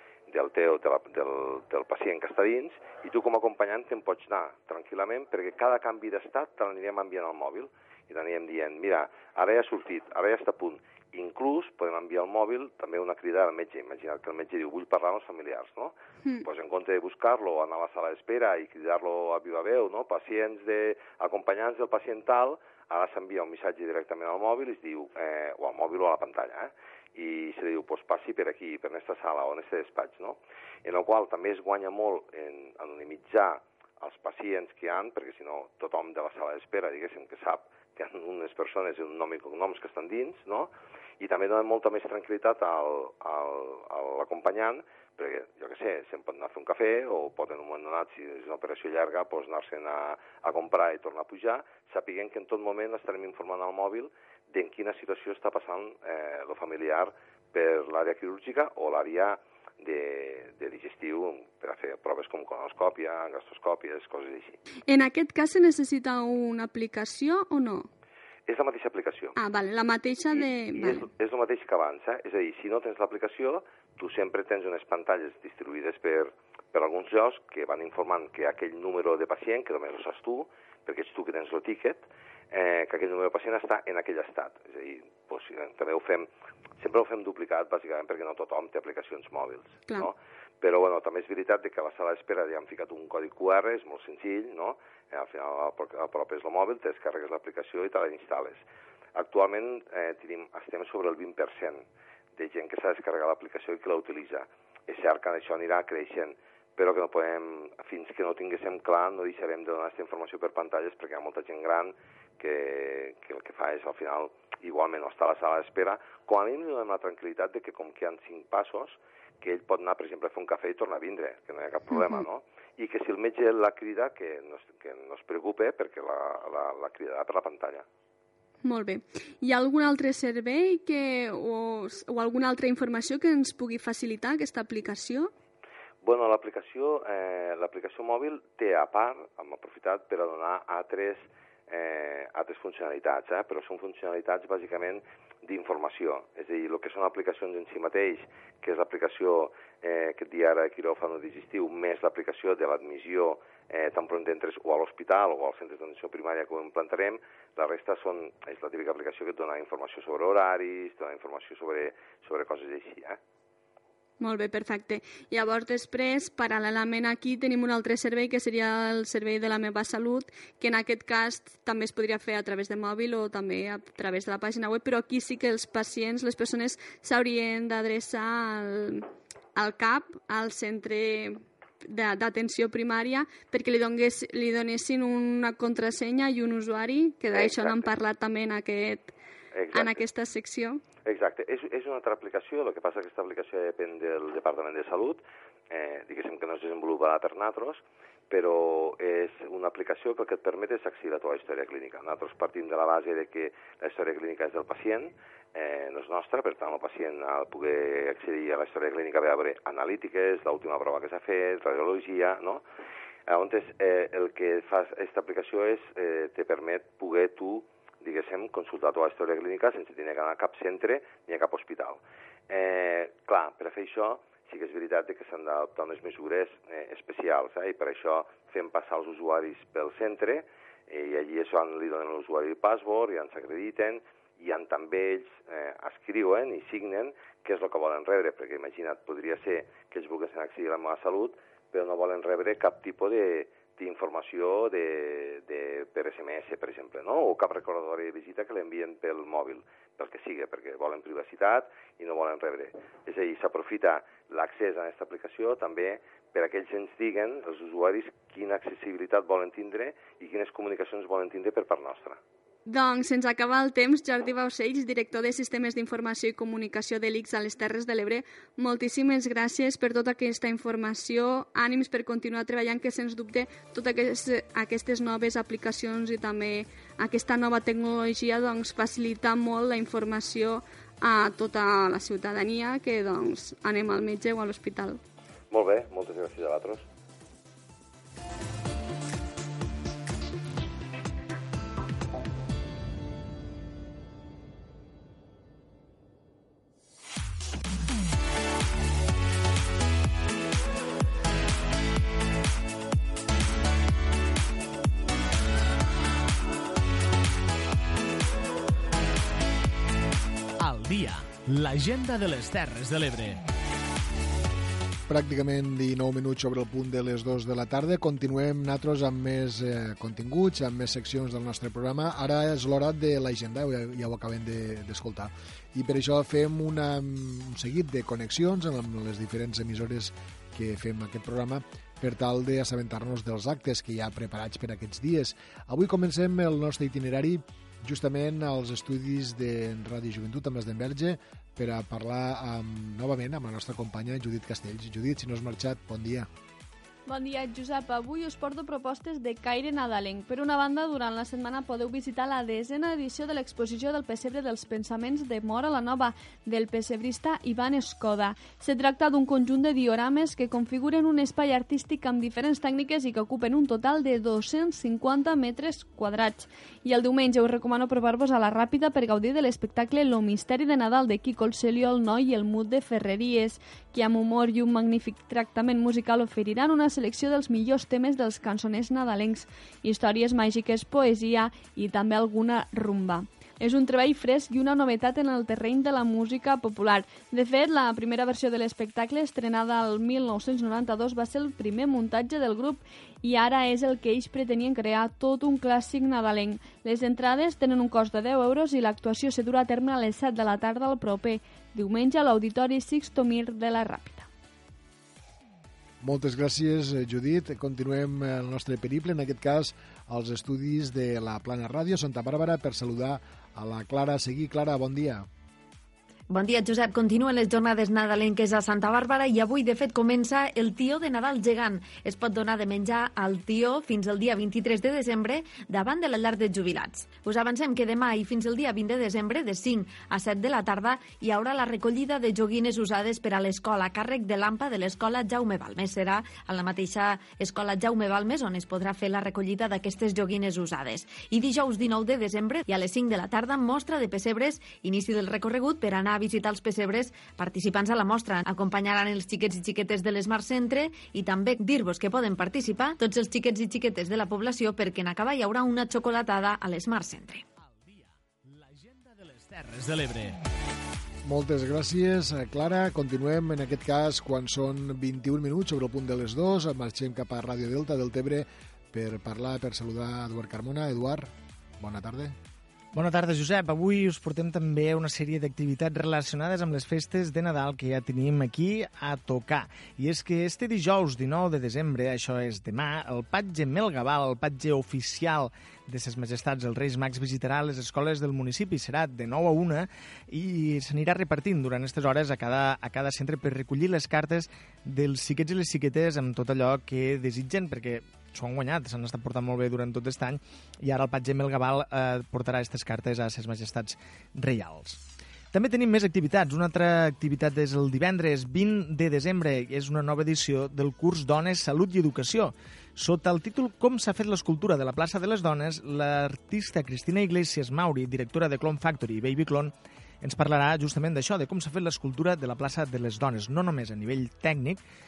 del teu, de la, del, del pacient que està dins i tu com a acompanyant te'n pots anar tranquil·lament perquè cada canvi d'estat te l'anirem enviant al mòbil i t'anirem dient, mira, ara ja ha sortit, ara ja està a punt. Inclús podem enviar al mòbil també una crida al metge. Imagina't que el metge diu, vull parlar amb els familiars, no? Mm. Pues en compte de buscar-lo, anar a la sala d'espera i cridar-lo a viva veu, no? Pacients de... acompanyants del pacient tal, ara s'envia un missatge directament al mòbil i es diu, eh, o al mòbil o a la pantalla, eh? i se diu, pues passi per aquí, per aquesta sala o en aquest despatx, no? En el qual també es guanya molt en anonimitzar els pacients que han, perquè si no tothom de la sala d'espera, diguéssim, que sap que hi ha unes persones i un nom i cognoms que estan dins, no? I també dona molta més tranquil·litat al, al, a l'acompanyant, perquè, jo què sé, se'n pot anar a fer un cafè o pot en un moment donat, si és una operació llarga, pues, anar-se'n a, a comprar i tornar a pujar, sapiguent que en tot moment estarem informant al mòbil d'en quina situació està passant eh, lo familiar per l'àrea quirúrgica o l'àrea de, de digestiu per a fer proves com colonoscòpia, gastroscòpies, coses així. En aquest cas se necessita una aplicació o no? És la mateixa aplicació. Ah, vale, la mateixa de... I vale. és, és el mateix que abans, eh? És a dir, si no tens l'aplicació, tu sempre tens unes pantalles distribuïdes per, per alguns llocs que van informant que aquell número de pacient, que només ho saps tu, perquè ets tu que tens el tiquet, eh, que aquell número de pacient està en aquell estat. És a dir, doncs, també ho fem, sempre ho fem duplicat, bàsicament perquè no tothom té aplicacions mòbils. Clar. No? Però bueno, també és veritat que a la sala d'espera ja han ficat un codi QR, és molt senzill, no? Eh, al final apropes el mòbil, te descarregues l'aplicació i te la instal·les. Actualment eh, tenim, estem sobre el 20% de gent que s'ha descarregat l'aplicació i que la utilitza. És cert que això anirà creixent, però que no podem, fins que no tinguéssim clar, no deixarem de donar aquesta informació per pantalles perquè hi ha molta gent gran que, que el que fa és al final igualment no està a la sala d'espera, com a mínim donem la tranquil·litat de que com que hi ha cinc passos, que ell pot anar, per exemple, a fer un cafè i tornar a vindre, que no hi ha cap problema, no? I que si el metge la crida, que no, es- que no es preocupe perquè la, la, la cridarà per la pantalla. Molt bé. Hi ha algun altre servei que, o, o alguna altra informació que ens pugui facilitar aquesta aplicació? Bueno, l'aplicació eh, mòbil té a part, hem aprofitat per a donar altres, eh, altres funcionalitats, eh? però són funcionalitats bàsicament d'informació, és a dir, el que són aplicacions en si mateix, que és l'aplicació eh, que et dia ara quiròfano digestiu, més l'aplicació de l'admissió eh, tan pront entres o a l'hospital o als centres d'atenció primària que ho implantarem, la resta són, és la típica aplicació que et dona informació sobre horaris, dona informació sobre, sobre coses així, eh? Molt bé, perfecte. Llavors, després, paral·lelament aquí, tenim un altre servei, que seria el servei de la meva salut, que en aquest cas també es podria fer a través de mòbil o també a través de la pàgina web, però aquí sí que els pacients, les persones, s'haurien d'adreçar al, al CAP, al centre de- d'atenció primària, perquè li, dongués, li donessin una contrasenya i un usuari, que d'això n'han parlat també en, aquest, en Exacte. aquesta secció. Exacte, és, és una altra aplicació, el que passa que aquesta aplicació depèn del Departament de Salut, eh, diguéssim que no és desenvolupada per nosaltres, però és una aplicació que el que et permet és accedir a la teva història clínica. Nosaltres partim de la base de que la història clínica és del pacient, eh, no és nostra, per tant el pacient de poder accedir a la història clínica a veure analítiques, l'última prova que s'ha fet, radiologia, no? Llavors, eh, el que fa aquesta aplicació és, eh, te permet poder tu diguéssim, consultar la teva història clínica sense tenir que anar a cap centre ni a cap hospital. Eh, clar, per fer això sí que és veritat que s'han d'adoptar unes mesures eh, especials eh, i per això fem passar els usuaris pel centre eh, i allí és on li donen l'usuari el password i ens acrediten i on també ells eh, escriuen i signen què és el que volen rebre, perquè imagina't, podria ser que ells volguessin accedir a la meva salut però no volen rebre cap tipus de, d'informació de, de, per SMS, per exemple, no? o cap recordatori de visita que l'envien pel mòbil, pel que sigui, perquè volen privacitat i no volen rebre. És a dir, s'aprofita l'accés a aquesta aplicació també per a que ells ens diguen, els usuaris, quina accessibilitat volen tindre i quines comunicacions volen tindre per part nostra. Doncs se'ns acaba el temps. Jordi Baucells, director de Sistemes d'Informació i Comunicació de l'ICS a les Terres de l'Ebre, moltíssimes gràcies per tota aquesta informació. Ànims per continuar treballant, que sens dubte totes aquestes, aquestes noves aplicacions i també aquesta nova tecnologia doncs, facilita molt la informació a tota la ciutadania que doncs, anem al metge o a l'hospital. Molt bé, moltes gràcies a vosaltres. L'agenda de les Terres de l'Ebre. Pràcticament 19 minuts sobre el punt de les 2 de la tarda. Continuem nosaltres amb més eh, continguts, amb més seccions del nostre programa. Ara és l'hora de l'agenda, ja, ja ho acabem d'escoltar. De, I per això fem una, un seguit de connexions amb les diferents emissores que fem aquest programa per tal d'assabentar-nos dels actes que hi ha preparats per aquests dies. Avui comencem el nostre itinerari justament als estudis de Ràdio Joventut amb les d'Enverge per a parlar amb, novament amb la nostra companya Judit Castells. Judit, si no has marxat, bon dia. Bon dia, Josep. Avui us porto propostes de caire nadalenc. Per una banda, durant la setmana podeu visitar la desena edició de l'exposició del pessebre dels pensaments de Mora la Nova, del pessebrista Ivan Escoda. Se tracta d'un conjunt de diorames que configuren un espai artístic amb diferents tècniques i que ocupen un total de 250 metres quadrats. I el diumenge us recomano provar-vos a la Ràpida per gaudir de l'espectacle Lo misteri de Nadal de Quico el Celio, el Noi i el Mut de Ferreries, que amb humor i un magnífic tractament musical oferiran una selecció dels millors temes dels cançoners nadalencs, històries màgiques, poesia i també alguna rumba. És un treball fresc i una novetat en el terreny de la música popular. De fet, la primera versió de l'espectacle, estrenada el 1992, va ser el primer muntatge del grup i ara és el que ells pretenien crear tot un clàssic nadalenc. Les entrades tenen un cost de 10 euros i l'actuació se durà a terme a les 7 de la tarda al proper diumenge a l'Auditori Sixto Mir de la Ràpida. Moltes gràcies, eh, Judit. Continuem el nostre periple, en aquest cas als estudis de la Plana Ràdio Santa Bàrbara per saludar a la Clara Seguí. Clara, bon dia. Bon dia, Josep. Continuen les jornades nadalenques a Santa Bàrbara i avui, de fet, comença el tió de Nadal gegant. Es pot donar de menjar al tió fins al dia 23 de desembre davant de la llar de jubilats. Us avancem que demà i fins al dia 20 de desembre, de 5 a 7 de la tarda, hi haurà la recollida de joguines usades per a l'escola a càrrec de l'AMPA de l'escola Jaume Balmes. Serà a la mateixa escola Jaume Balmes on es podrà fer la recollida d'aquestes joguines usades. I dijous 19 de desembre i a les 5 de la tarda, mostra de pessebres, inici del recorregut per anar a visitar els pessebres participants a la mostra. Acompanyaran els xiquets i xiquetes de l'Smart Centre i també dir-vos que poden participar tots els xiquets i xiquetes de la població perquè en acabar hi haurà una xocolatada a l'Smart Centre. Terres de l'Ebre. Moltes gràcies, Clara. Continuem, en aquest cas, quan són 21 minuts sobre el punt de les 2. Marxem cap a Ràdio Delta del Tebre per parlar, per saludar Eduard Carmona. Eduard, bona tarda. Bona tarda, Josep. Avui us portem també una sèrie d'activitats relacionades amb les festes de Nadal que ja tenim aquí a tocar. I és que este dijous 19 de desembre, això és demà, el patge Melgaval, el patge oficial de ses majestats els Reis Mags visitarà les escoles del municipi. Serà de 9 a 1 i s'anirà repartint durant aquestes hores a cada, a cada centre per recollir les cartes dels xiquets i les xiquetes amb tot allò que desitgen, perquè s'ho han guanyat, s'han estat portant molt bé durant tot aquest any i ara el patge Melgaval eh, portarà aquestes cartes a ses majestats reials. També tenim més activitats. Una altra activitat és el divendres 20 de desembre. És una nova edició del curs Dones, Salut i Educació. Sota el títol Com s'ha fet l'escultura de la plaça de les dones, l'artista Cristina Iglesias Mauri, directora de Clone Factory i Baby Clone, ens parlarà justament d'això, de com s'ha fet l'escultura de la plaça de les dones, no només a nivell tècnic,